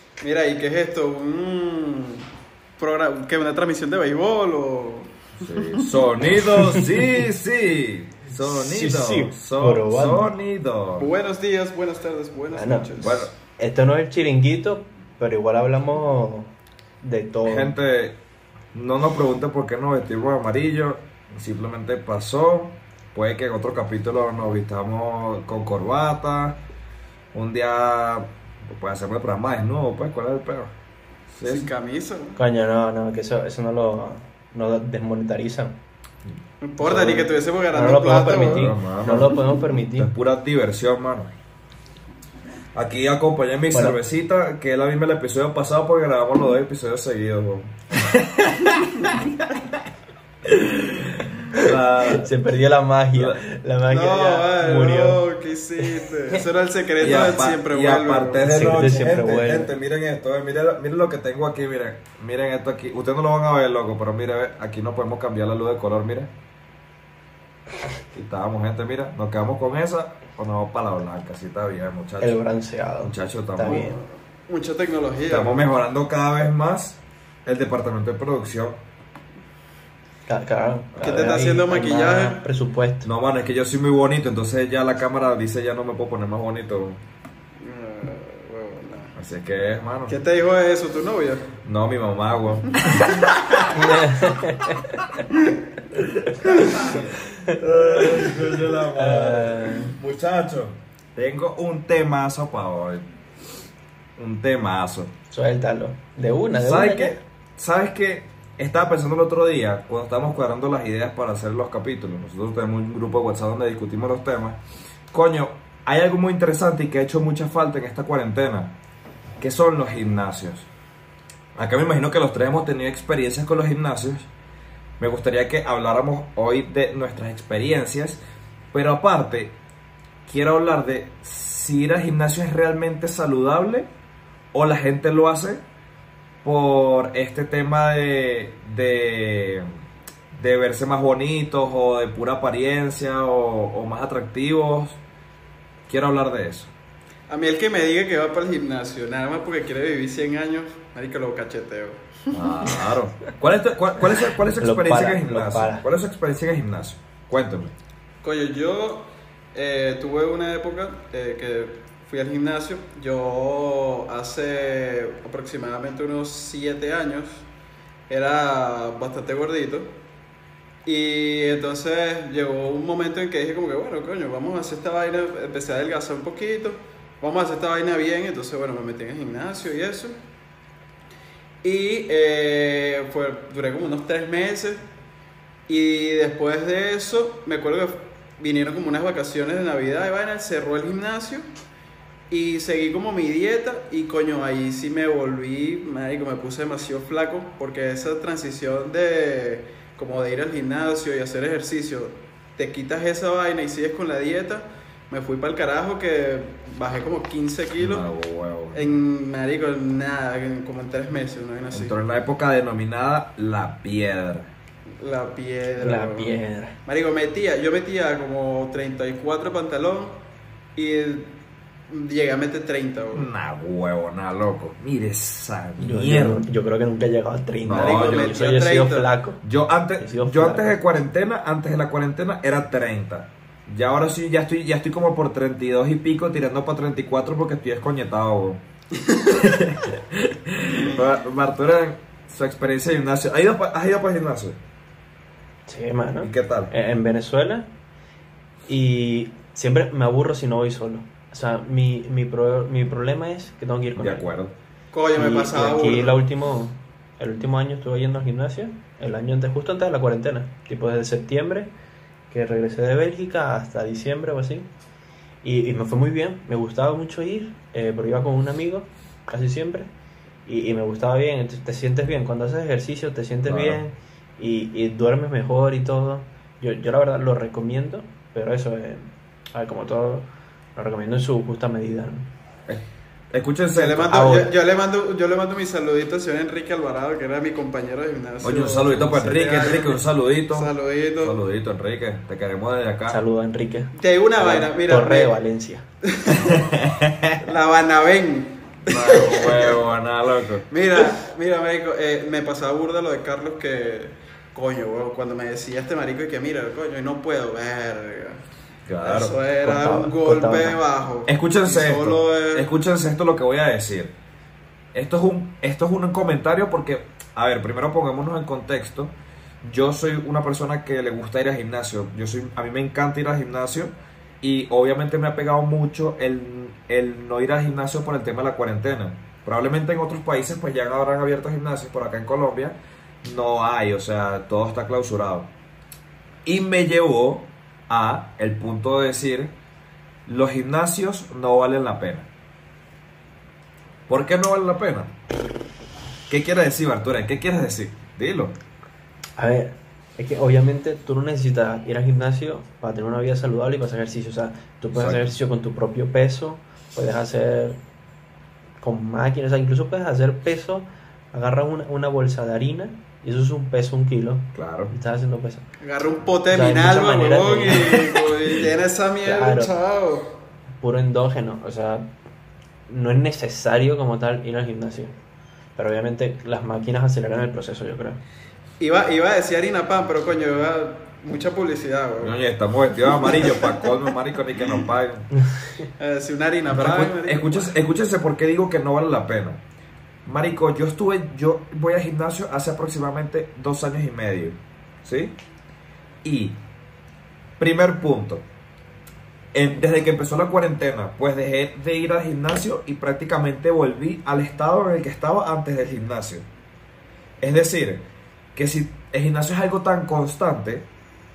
Mira, ¿y qué es esto? ¿Un programa, ¿qué, ¿Una transmisión de béisbol o...? Sí. Sonido, sí, sí. Sonido, Sí, sí, son- probando. sonido. Buenos días, buenas tardes, buenas Bueno, noches. Bueno, Esto no es el chiringuito, pero igual hablamos de todo. gente, no nos pregunten por qué nos vestimos amarillo. Simplemente pasó. Puede que en otro capítulo nos vistamos con corbata. Un día, pues hacemos el programa desnudo, pues, ¿cuál es el peor? Sí, Sin camisa. Coño, no, no, que eso, eso no lo no desmonetarizan. No importa, ni que estuviésemos No, ganando lo podemos plata. permitir. weón. mamá. No lo podemos permitir. Esto es pura diversión, mano. Aquí acompañé mi Bueno. cervecita, que es la misma del episodio pasado porque grabamos los dos episodios seguidos. weón. La- Se perdió la magia. La magia No, ya vale, murió. no, ¿qué hiciste? Eso era el secreto y, del apa- siempre y vuelve. aparte weón. es de Sí, noche, siempre gente, vuelve. gente, miren esto, eh, miren, lo- miren lo que tengo aquí, miren, miren esto aquí. Ustedes no lo van a ver, loco, pero mira, ve, aquí no podemos cambiar la luz de color, miren. Y estábamos, gente, mira, nos quedamos con esa o nos vamos para la blanca, así está bien, muchachos. El bronceado. Muchachos, estamos, Está bien. Mucha tecnología. estamos mejorando cada vez más el departamento de producción. Ca- Claro. ¿Qué A te ver, está ahí haciendo hay maquillaje? más Presupuesto. No, mano, es que yo soy muy bonito, entonces ya la cámara dice ya no me puedo poner más bonito. Ah, weón, nah. Así es que es, mano. ¿Qué te dijo eso, tu novia? No, mi mamá, weón. madre. Muchachos, tengo un temazo para hoy. Un temazo. Suéltalo. De una, de ¿Sabes una. qué? ¿Sabes qué? Estaba pensando el otro día, cuando estábamos cuadrando las ideas para hacer los capítulos, nosotros tenemos un grupo de WhatsApp donde discutimos los temas. Coño, hay algo muy interesante y que ha hecho mucha falta en esta cuarentena, que son los gimnasios. Acá me imagino que los tres hemos tenido experiencias con los gimnasios. Me gustaría que habláramos hoy de nuestras experiencias, pero aparte, quiero hablar de si ir al gimnasio es realmente saludable o la gente lo hace por este tema de, de, de verse más bonitos o de pura apariencia o, o más atractivos. Quiero hablar de eso. A mí el que me diga que va para el gimnasio, nada más porque quiere vivir 100 años, marica, lo cacheteo. Claro. ¿Cuál es tu, cuál, cuál es, cuál es tu Lo experiencia para, en el lo para. gimnasio? ¿Cuál es tu experiencia en el gimnasio? Cuéntame. Coño, yo eh, tuve una época eh, que fui al gimnasio. Yo hace aproximadamente unos 7 años era bastante gordito. Y entonces llegó un momento en que dije como que, bueno, coño, vamos a hacer esta vaina, empecé a adelgazar un poquito, vamos a hacer esta vaina bien, entonces bueno, me metí en el gimnasio y eso. Y eh, fue, duré como unos tres meses. Y después de eso, me acuerdo que vinieron como unas vacaciones de Navidad y vaina, cerró el gimnasio. Y seguí como mi dieta y coño, ahí sí me volví, marico, me puse demasiado flaco porque esa transición de como de ir al gimnasio y hacer ejercicio, te quitas esa vaina y sigues con la dieta, me fui para el carajo que bajé como 15 kilos No, huevo. en marico, en nada, en- como en tres meses, una vaina así. Entró en la época denominada la piedra. La piedra. La weón. piedra. Marico, metía, yo metía como 34 pantalón y llegué a meter 30, Mm. weón. Una huevona, loco. Mire esa Yo, mierda. yo- yo creo que nunca he llegado a 30. No, Yo- yo yo, metí soy- yo he sido 30. flaco. Yo He antes, sido yo flaco. antes de cuarentena, antes de la cuarentena era 30. Ya ahora sí, ya estoy, ya estoy como por 32 y pico, tirando para 34 porque estoy escoñetado. Martura, su experiencia de gimnasio. ¿Has ido, pa- has ido para el gimnasio? Sí, mano. ¿Y qué tal? Eh, En Venezuela. Y siempre me aburro si no voy solo. O sea, mi, mi, pro- mi problema es que tengo que ir con De alguien. acuerdo. Coño, me Y- pasaba y aquí burda. la último, el último año estuve yendo al gimnasio, el año antes, justo antes de la cuarentena, tipo desde septiembre, que regresé de Bélgica hasta diciembre o así, y, y me fue muy bien, me gustaba mucho ir, eh, porque iba con un amigo, casi siempre, y, y me gustaba bien, entonces te sientes bien, cuando haces ejercicio te sientes Claro. bien, y, y duermes mejor y todo, yo, yo la verdad lo recomiendo, pero eso, eh, a ver, como todo, lo recomiendo en su justa medida, ¿no? Es, Escúchense. Yo le, esto. mando, Ahora. yo, yo le mando, yo le mando mi saludito al señor Enrique Alvarado, que era mi compañero de gimnasio. Oye, un saludito para Siete Enrique, años. Enrique, un saludito. Saludito. Saludito, Enrique. Te queremos desde acá. Saludo a Enrique. Te digo una vaina, Ah, mira. Torre de mira, Valencia. La Banabén. Claro, huevo, nada, loco. Mira, mira, marico, eh, me pasaba burda lo de Carlos que, coño, weón, cuando me decía este marico y que mira, coño, y no puedo, verga. Claro. Eso era contaba, un golpe contaba. bajo. Escúchense Y solo eh, esto. es- Escúchense esto lo que voy a decir. Esto es un esto es un comentario porque a ver, primero pongámonos en contexto. Yo soy una persona que le gusta ir al gimnasio. Yo soy a mí me encanta ir al gimnasio y obviamente me ha pegado mucho el el no ir al gimnasio por el tema de la cuarentena. Probablemente en otros países pues ya habrán abierto gimnasios, por acá en Colombia no hay, o sea, todo está clausurado. Y me llevó a el punto de decir los gimnasios no valen la pena. ¿Por qué no valen la pena? ¿Qué quieres decir, Arturo? ¿Qué quieres decir? Dilo. A ver, es que obviamente tú no necesitas ir al gimnasio para tener una vida saludable y para hacer ejercicio. O sea, tú puedes hacer Exacto. ejercicio con tu propio peso, puedes hacer con máquinas, o sea, incluso puedes hacer peso, agarras una, una bolsa de harina y eso es un peso, un kilo, Claro. y estás haciendo peso. Agarra un pote de O sea, hay minalba, muchas maneras huevón, de- y, y llena esa mierda, Claro. chao. Puro endógeno, o sea, no es necesario como tal ir al gimnasio. Pero obviamente las máquinas aceleran el proceso, yo creo. Iba, iba a decir harina pan, pero coño, iba mucha publicidad, weón. Oye, estamos vestidos de amarillo para colmo, marico, ni que nos paguen. Eh, si una harina Pero pan. escu- marico. escúchense, escúchense por qué digo que no vale la pena. Marico, yo estuve, yo voy al gimnasio hace aproximadamente dos años y medio. ¿Sí? Y, primer punto. en- desde que empezó la cuarentena, pues dejé de ir al gimnasio y prácticamente volví al estado en el que estaba antes del gimnasio. Es decir, que si el gimnasio es algo tan constante